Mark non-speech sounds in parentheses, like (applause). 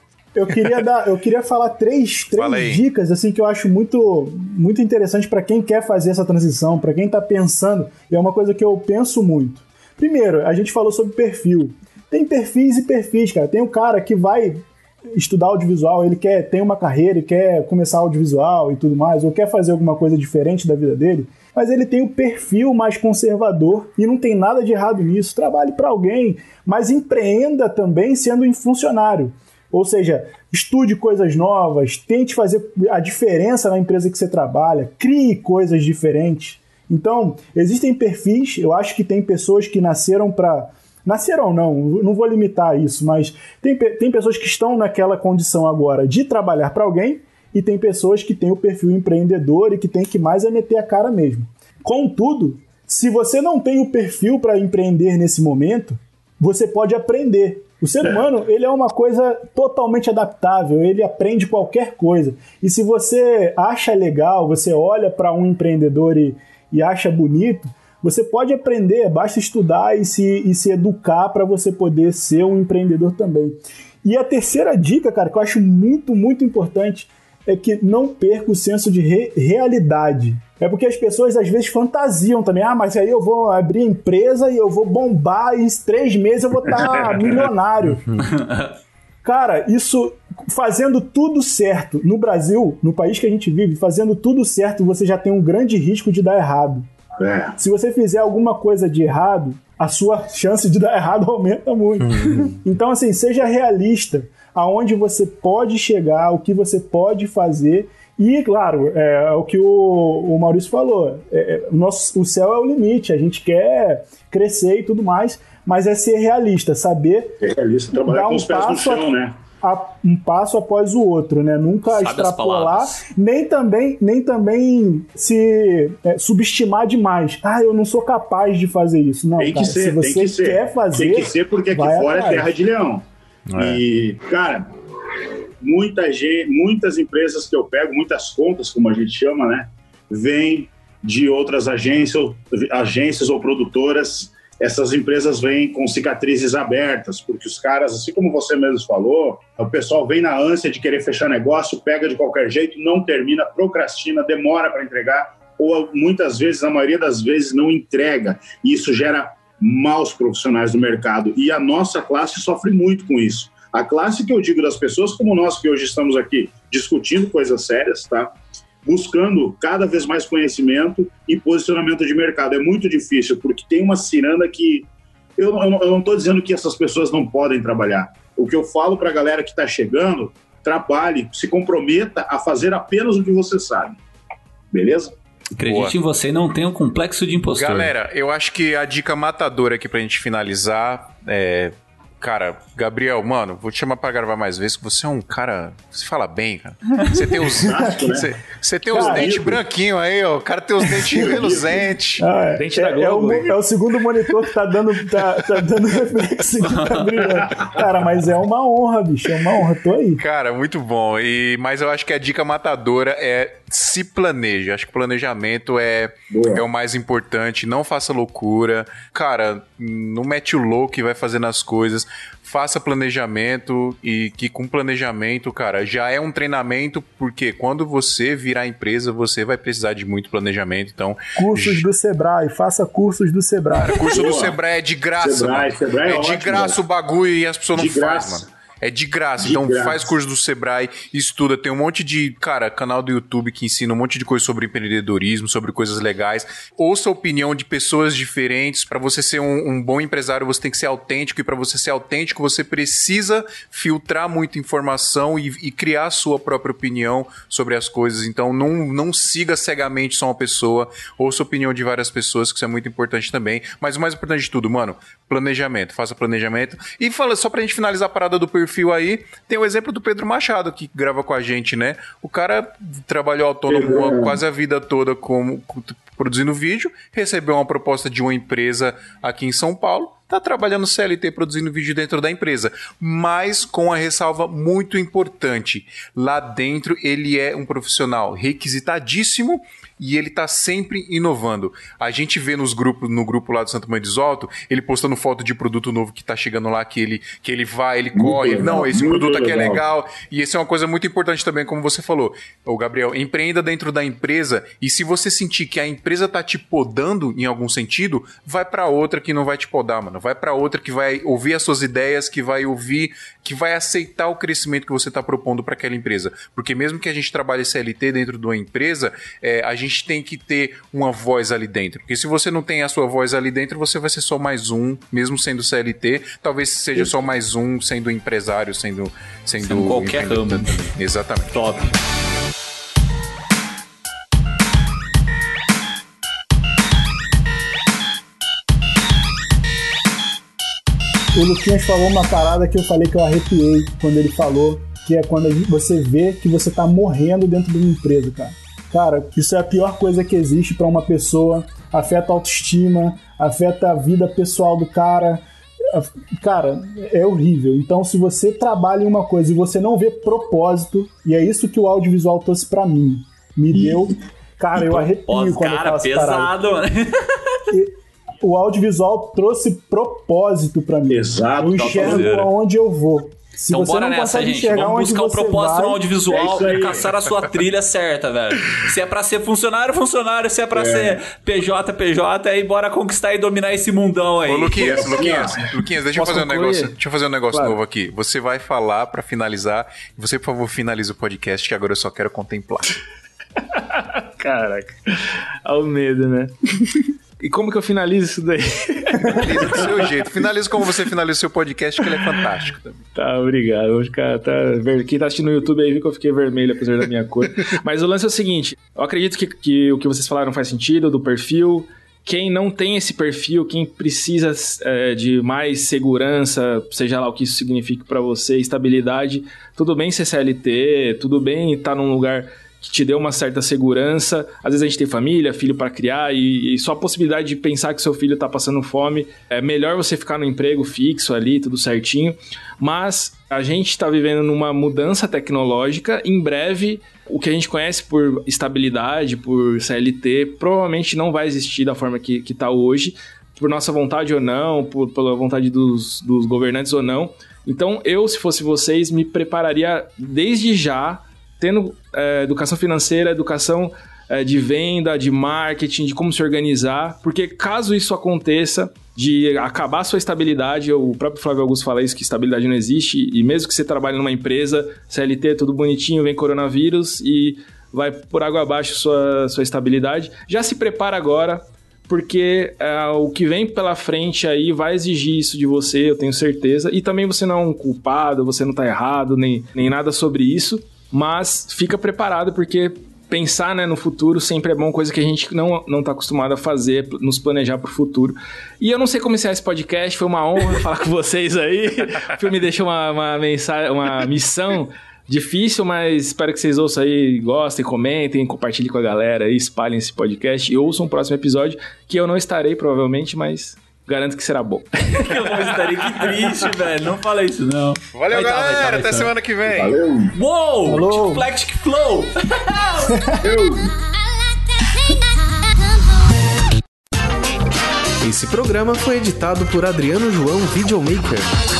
Eu queria dar, eu queria falar três, três dicas assim que eu acho muito muito interessante para quem quer fazer essa transição, para quem está pensando, e é uma coisa que eu penso muito. Primeiro, a gente falou sobre perfil. Tem perfis e perfis, cara. Tem o cara que vai estudar audiovisual, ele quer tem uma carreira e quer começar audiovisual e tudo mais, ou quer fazer alguma coisa diferente da vida dele, mas ele tem o perfil mais conservador e não tem nada de errado nisso. Trabalhe para alguém, mas empreenda também sendo um funcionário. Ou seja, estude coisas novas, tente fazer a diferença na empresa que você trabalha, crie coisas diferentes. Então, existem perfis, eu acho que tem pessoas que nasceram para Nasceram não, não vou limitar isso, mas tem, tem pessoas que estão naquela condição agora de trabalhar para alguém e tem pessoas que têm o perfil empreendedor e que tem que mais é meter a cara mesmo. Contudo, se você não tem o perfil para empreender nesse momento, você pode aprender. O ser humano, ele é uma coisa totalmente adaptável, ele aprende qualquer coisa. E se você acha legal, você olha para um empreendedor e, e acha bonito, você pode aprender, basta estudar e se, e se educar para você poder ser um empreendedor também. E a terceira dica, cara, que eu acho muito, muito importante, é que não perca o senso de re realidade. É porque as pessoas às vezes fantasiam também. Ah, mas aí eu vou abrir empresa e eu vou bombar e em três meses eu vou estar (laughs) milionário. Cara, isso fazendo tudo certo no Brasil, no país que a gente vive, fazendo tudo certo, você já tem um grande risco de dar errado. É. Se você fizer alguma coisa de errado, a sua chance de dar (laughs) errado aumenta muito. Então, assim, seja realista aonde você pode chegar, o que você pode fazer. E, claro, é, o que o, o Maurício falou: é, é, o, nosso, o céu é o limite, a gente quer crescer e tudo mais, mas é ser realista, saber É realista, trabalhar Dá com um os pés no passo chão, a- né? A- um passo após o outro, né? Nunca Sabe extrapolar, nem também, nem também se é, subestimar demais. Ah, eu não sou capaz de fazer isso. Não, Tem que cara, ser, se você tem que ser. quer fazer, Tem que ser porque aqui fora atrás. é terra de leão. E, cara, muita gente, muitas empresas que eu pego, muitas contas, como a gente chama, né? Vêm de outras agências, agências ou produtoras. Essas empresas vêm com cicatrizes abertas, porque os caras, assim como você mesmo falou, o pessoal vem na ânsia de querer fechar negócio, pega de qualquer jeito, não termina, procrastina, demora para entregar, ou muitas vezes, a maioria das vezes, não entrega. E isso gera maus profissionais do mercado. E a nossa classe sofre muito com isso. A classe que eu digo das pessoas como nós, que hoje estamos aqui discutindo coisas sérias, tá? Buscando cada vez mais conhecimento e posicionamento de mercado. É muito difícil, porque tem uma ciranda que. Eu, eu não- eu não estou dizendo que essas pessoas não podem trabalhar. O que eu falo para a galera que está chegando, trabalhe, se comprometa a fazer apenas o que você sabe. Beleza? Acredite em você não tenha um complexo de impostor. Galera, eu acho que a dica matadora aqui pra gente finalizar é. Cara, Gabriel, mano, vou te chamar pra gravar mais vezes, que você é um cara. Você fala bem, cara. Você tem os. (laughs) Né? Você, você tem os dentes branquinhos aí, ó. O cara tem os dentes reluzentes. Ah, é, Dente da é, é o, é o segundo monitor que tá dando, tá, tá dando (laughs) reflexo aqui, tá brilhando. Cara, mas é uma honra, bicho. É uma honra. Tô aí. Cara, muito bom. E, mas eu acho que a dica matadora é se planeje. Acho que planejamento é, Boa. é o mais importante. Não faça loucura. Cara, não mete o louco e vai fazendo as coisas. Faça planejamento e que com planejamento, cara, já é um treinamento, porque quando você virar empresa, você vai precisar de muito planejamento. Então, Cursos do Sebrae. Faça cursos do Sebrae. cara, curso do. Sebrae é de graça, Sebrae, mano. Sebrae é é de ótimo, graça velho. o bagulho e as pessoas De não fazem, mano. É de graça. De então graça. faz curso do Sebrae, estuda. Tem um monte de, cara, canal do YouTube que ensina um monte de coisa sobre empreendedorismo, sobre coisas legais. Ouça a opinião de pessoas diferentes. Pra você ser um, um bom empresário, você tem que ser autêntico. E pra você ser autêntico, você precisa filtrar muita informação e, e criar a sua própria opinião sobre as coisas. Então não, não siga cegamente só uma pessoa. Ouça a opinião de várias pessoas, que isso é muito importante também. Mas o mais importante de tudo, mano, planejamento. Faça planejamento. E fala, só pra gente finalizar a parada do perfil aí, tem o exemplo do Pedro Machado, que grava com a gente, né? O cara trabalhou autônomo Pedro. quase a vida toda como produzindo vídeo, recebeu uma proposta de uma empresa aqui em São Paulo, tá trabalhando CLT produzindo vídeo dentro da empresa, mas com a ressalva muito importante. Lá dentro ele é um profissional requisitadíssimo e ele tá sempre inovando. A gente vê nos grupos, no grupo lá do Santo Mãe de Isolto, ele postando foto de produto novo que tá chegando lá, que ele, que ele vai, ele corre, legal, não, esse muito produto aqui é legal. legal. E isso é uma coisa muito importante também, como você falou. O Gabriel, empreenda dentro da empresa e se você sentir que a empresa tá te podando em algum sentido, vai para outra que não vai te podar, mano. Vai para outra que vai ouvir as suas ideias, que vai ouvir, que vai aceitar o crescimento que você tá propondo para aquela empresa. Porque mesmo que a gente trabalhe CLT dentro de uma empresa, é, a gente tem que ter uma voz ali dentro. Porque se você não tem a sua voz ali dentro, você vai ser só mais um, mesmo sendo CLT, talvez seja só mais um sendo empresário, sendo sendo, Sendo qualquer ramo. Exatamente. Top. O Luquinhas falou uma parada que eu falei que eu arrepiei quando ele falou, que é quando gente- você vê que você tá morrendo dentro de uma empresa, cara. Cara, isso é a pior coisa que existe pra uma pessoa. Afeta a autoestima, afeta a vida pessoal do cara. Cara, é horrível. Então, se você trabalha em uma coisa e você não vê propósito, e é isso que o audiovisual trouxe pra mim, me deu. Cara, eu arrepio quando eu cara, parada pesado, mano. o audiovisual trouxe propósito pra mim. Exato, Eu enxergo fazendo. aonde eu vou. Se então bora não nessa, gente. Vamos buscar o você propósito vai- no audiovisual, É aí. caçar a sua trilha certa, velho. Se é pra ser funcionário, funcionário. Se é pra ser PJ, PJ, aí bora conquistar e dominar esse mundão aí. Ô, Luquinhas, Luquinhas, Luquinhas, deixa eu fazer um negócio. Deixa eu fazer um negócio Claro. novo aqui. Você vai falar pra finalizar. E você, por favor, finaliza o podcast, que agora eu só quero contemplar. (laughs) Caraca. Olha o medo, né? (laughs) E como que eu finalizo isso daí? Finaliza do seu jeito. Finaliza como você finaliza o seu podcast, que ele é fantástico também. Tá, obrigado. Vou ficar, tá, quem tá assistindo no YouTube aí viu que eu fiquei vermelho, apesar da minha cor. Mas o lance é o seguinte: eu acredito que, que o que vocês falaram faz sentido, do perfil. Quem não tem esse perfil, quem precisa é, de mais segurança, seja lá o que isso signifique pra você, estabilidade, tudo bem ser CLT, tudo bem estar num lugar que te dê uma certa segurança. Às vezes a gente tem família, filho para criar e, e só a possibilidade de pensar que seu filho tá passando fome, é melhor você ficar no emprego fixo ali, tudo certinho. Mas a gente está vivendo numa mudança tecnológica. Em breve, o que a gente conhece por estabilidade, por CLT, provavelmente não vai existir da forma que está hoje, por nossa vontade ou não, por, pela vontade dos, dos governantes ou não. Então, eu, se fosse vocês, me prepararia desde já, tendo é, educação financeira, educação é, de venda, de marketing, de como se organizar, porque caso isso aconteça, de acabar sua estabilidade, o próprio Flávio Augusto fala isso, que estabilidade não existe, e mesmo que você trabalhe numa empresa, CLT, tudo bonitinho, vem coronavírus e vai por água abaixo sua, sua estabilidade, já se prepara agora, porque é, o que vem pela frente aí vai exigir isso de você, eu tenho certeza, e também você não é um culpado, você não tá errado, nem, nem nada sobre isso, mas fica preparado, porque pensar né, no futuro sempre é bom, coisa que a gente não, não tá acostumado a fazer, nos planejar pro futuro. E eu não sei como encerrar esse podcast, foi uma honra (laughs) falar com vocês aí. O filme deixou uma, uma mensagem, uma missão difícil, mas espero que vocês ouçam aí, gostem, comentem, compartilhem com a galera espalhem esse podcast e ouçam o próximo episódio, que eu não estarei provavelmente, mas garanto que será bom. (laughs) Que triste, velho. Não fala isso, não. Valeu, Vai tá, vai tá, galera. vai Até tá. semana que vem. Valeu! Uou! Tic Flow! Esse programa foi editado por Adriano João Videomaker.